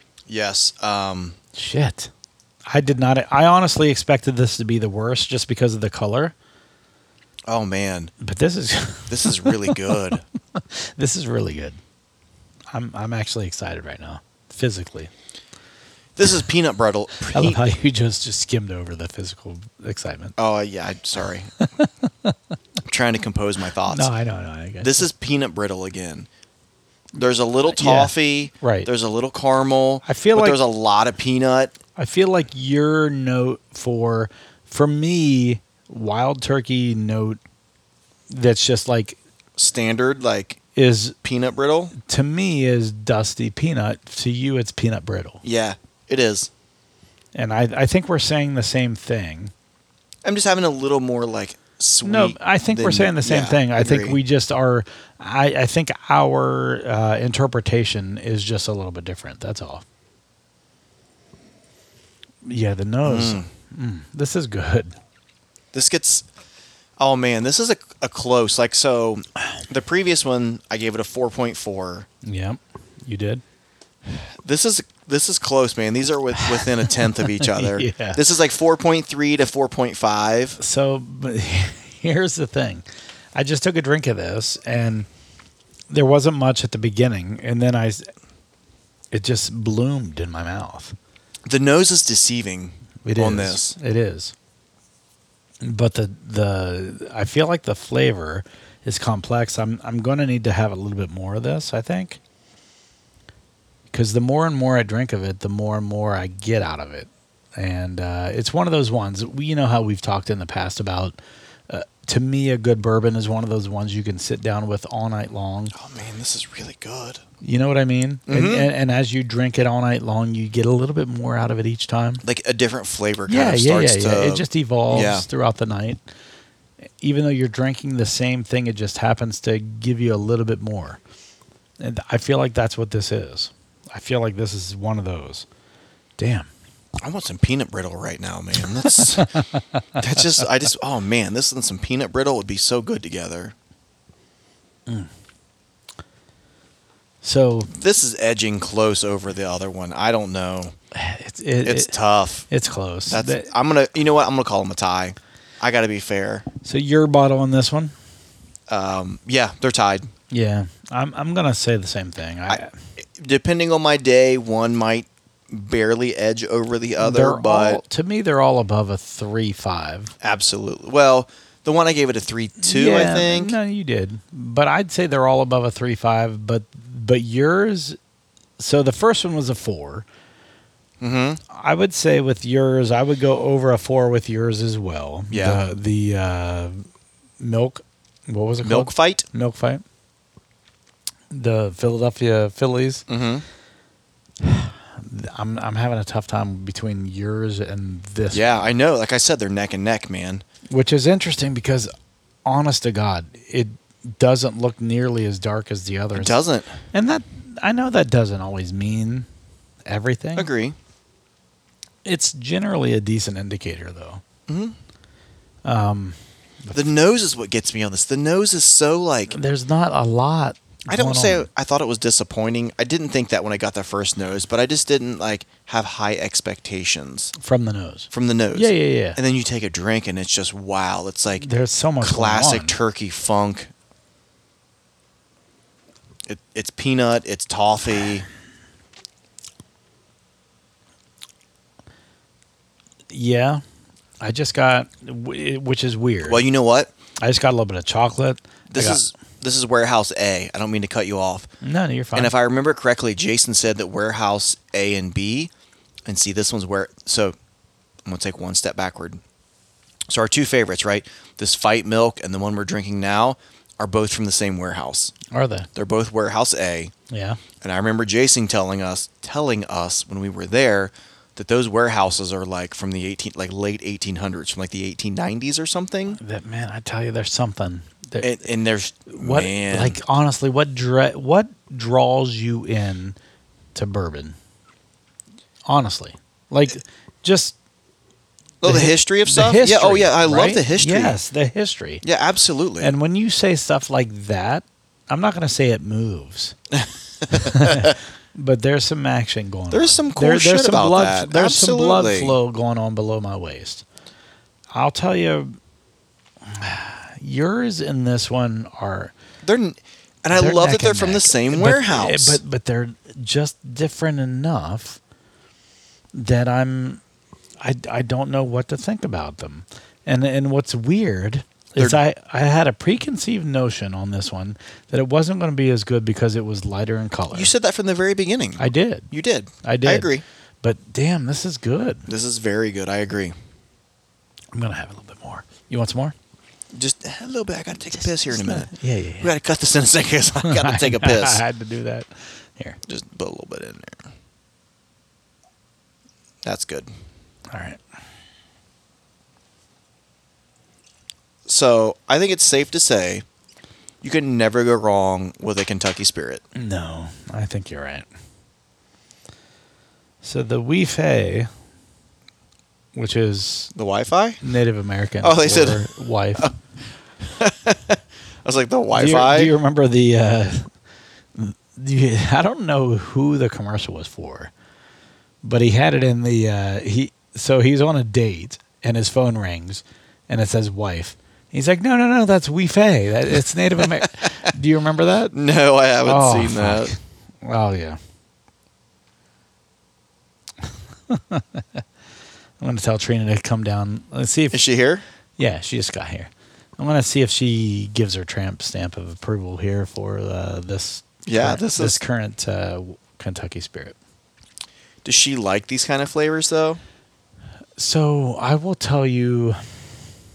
Yes. Um, Shit, I did not. I honestly expected this to be the worst just because of the color, oh man, but this is this is really good. this is really good. I'm I'm actually excited right now, physically. this is peanut brittle. I love how you just just skimmed over the physical excitement. oh yeah, I'm sorry. I'm trying to compose my thoughts. No, I don't know. I guess Oh, This is peanut brittle again. There's a little Yeah. toffee. Right. There's a little caramel. I feel but like- there's a lot of peanut. I feel like your note for for me wild turkey note that's just like Standard like is peanut brittle. to me is dusty peanut to you it's peanut brittle Yeah, it is. and I I think we're saying the same thing. I'm just having a little more like sweet. No, I think we're than- saying the same yeah, thing. I think agree. we just are. I I think our uh, interpretation is just a little bit different. That's all. Yeah, the nose. Mm, this is good. this gets oh man this is a, a close like so the previous one i gave it a 4.4 Yeah, you did. this is this is close man these are with, within a tenth of each other Yeah. this is like 4.3 to 4.5 So but here's the thing. I just took a drink of this and there wasn't much at the beginning and then I s- it just bloomed in my mouth. the nose is deceiving It is. on this It is. But the the I feel like the flavor is complex. I'm I'm going to need to have a little bit more of this, I think. Cuz the more and more I drink of it, the more and more I get out of it. And uh, it's one of those ones. We you know how we've talked in the past about uh, to me a good bourbon is one of those ones you can sit down with all night long. oh man this is really good You know what I mean? And, Mm-hmm. and and as you drink it all night long, you get a little bit more out of it each time like a different flavor kind yeah, of yeah, yeah, starts yeah. to It just e evolves yeah. throughout the night. Even though you're drinking the same thing, it just happens to give you a little bit more. And I feel like that's what this is. I feel like this is one of those. Damn. i want some peanut brittle right now man that's that's just i just oh man this and some peanut brittle would be so good together So this is edging close over the other one i don't know it's it, It's it- tough. it's close. That's That- I'm gonna. You know what? I'm gonna call them a tie. I gotta be fair. so your bottle on this one? Um, yeah, they're tied. Yeah, I'm I'm gonna say the same thing. I, I, depending on my day, one might barely edge over the other, they're but all, to me they're all above a three five. absolutely. Well, the one I gave it a three two. I Yeah, think. No, you did. But I'd say they're all above a three five. But but yours. So the first one was a 4 Mm-hmm. I would say with yours, I would go over a four with yours as well. Yeah. The, the uh, milk. What was it called? Milk fight. Milk fight. The Philadelphia Phillies. Mm-hmm. I'm I'm having a tough time between yours and this. Yeah, I know. Like I said, they're neck and neck, man. which is interesting because, honest to God, it doesn't look nearly as dark as the others. It doesn't And that I know that doesn't always mean everything. agree. It's generally a decent indicator, though. Mhm. Um, The nose is what gets me on this. The nose is so like There's not a lot. I don't going say on. I thought it was disappointing. I didn't think that when I got the first nose, but I just didn't like have high expectations from the nose. from the nose. Yeah, yeah, yeah. And then you take a drink and it's just wow. It's like There's so much going classic on. turkey funk. It, it's peanut. It's toffee. Yeah, I just got, wh- which is weird. Well, you know what? I just got a little bit of chocolate. I This got- is this is warehouse A. I don't mean to cut you off. no, no, you're fine. And if I remember correctly, Jason said that warehouse A and B, and see this one's where. So I'm gonna take one step backward. So our two favorites, right? This fight milk and the one we're drinking now, are both from the same warehouse. are they? They're both warehouse A. Yeah. And I remember Jason telling us telling us when we were there that those warehouses are like from the 18 like late 1800s from like the 1890s or something. That man, I tell you, there's something. There, And, and there's what, man, like, honestly, what dra- what draws you in to bourbon? Honestly, like, just oh, the hi- history of the stuff. history, yeah, oh yeah, I love right? the history. Yes, the history. Yeah, absolutely. And when you say stuff like that, I'm not going to say it moves. but there's some action going on. There's some cool there's shit some about blood, that. There's some blood Absolutely. flow going on below my waist. I'll tell you, yours and this one are. They're n- and I they're love neck that they're and from the neck. same But- eh, warehouse. But but they're just different enough that I'm I, I don't know what to think about them. And and what's weird is I, I had a preconceived notion on this one that it wasn't going to be as good because it was lighter in color. you said that from the very beginning. I did. you did. I did. I agree. But damn, this is good. This is very good. I agree. I'm going to have a little bit more. You want some more? Just a little bit. I gotta take a piss here in a minute. Yeah, yeah, We yeah. gotta cut this in a second. 'cause I gotta take a piss. I had to do that. Here. Just put a little bit in there. That's good. All right. So I think it's safe to say you can never go wrong with a Kentucky Spirit. No, I think you're right. So the Wife, which is The Wi-Fi? I Native American. Oh, they said- for wife. was like Do the you- Wi-Fi. Do you, remember the? Uh, do you- I don't know who the commercial was for, but he had it in the uh, he. So he's on a date and his phone rings, and it says wife. He's like, no, no, no, that's Wife. That it's Native American. do you remember that? no, I haven't Oh, seen fuck. that. Oh yeah. I'm gonna tell Trina to come down. Let's see if Is she here? yeah, she just got here. I'm gonna see if she gives her tramp stamp of approval here for uh, this. Yeah, current, this is- current uh, w- Kentucky Spirit. Does she like these kind of flavors though? So I will tell you,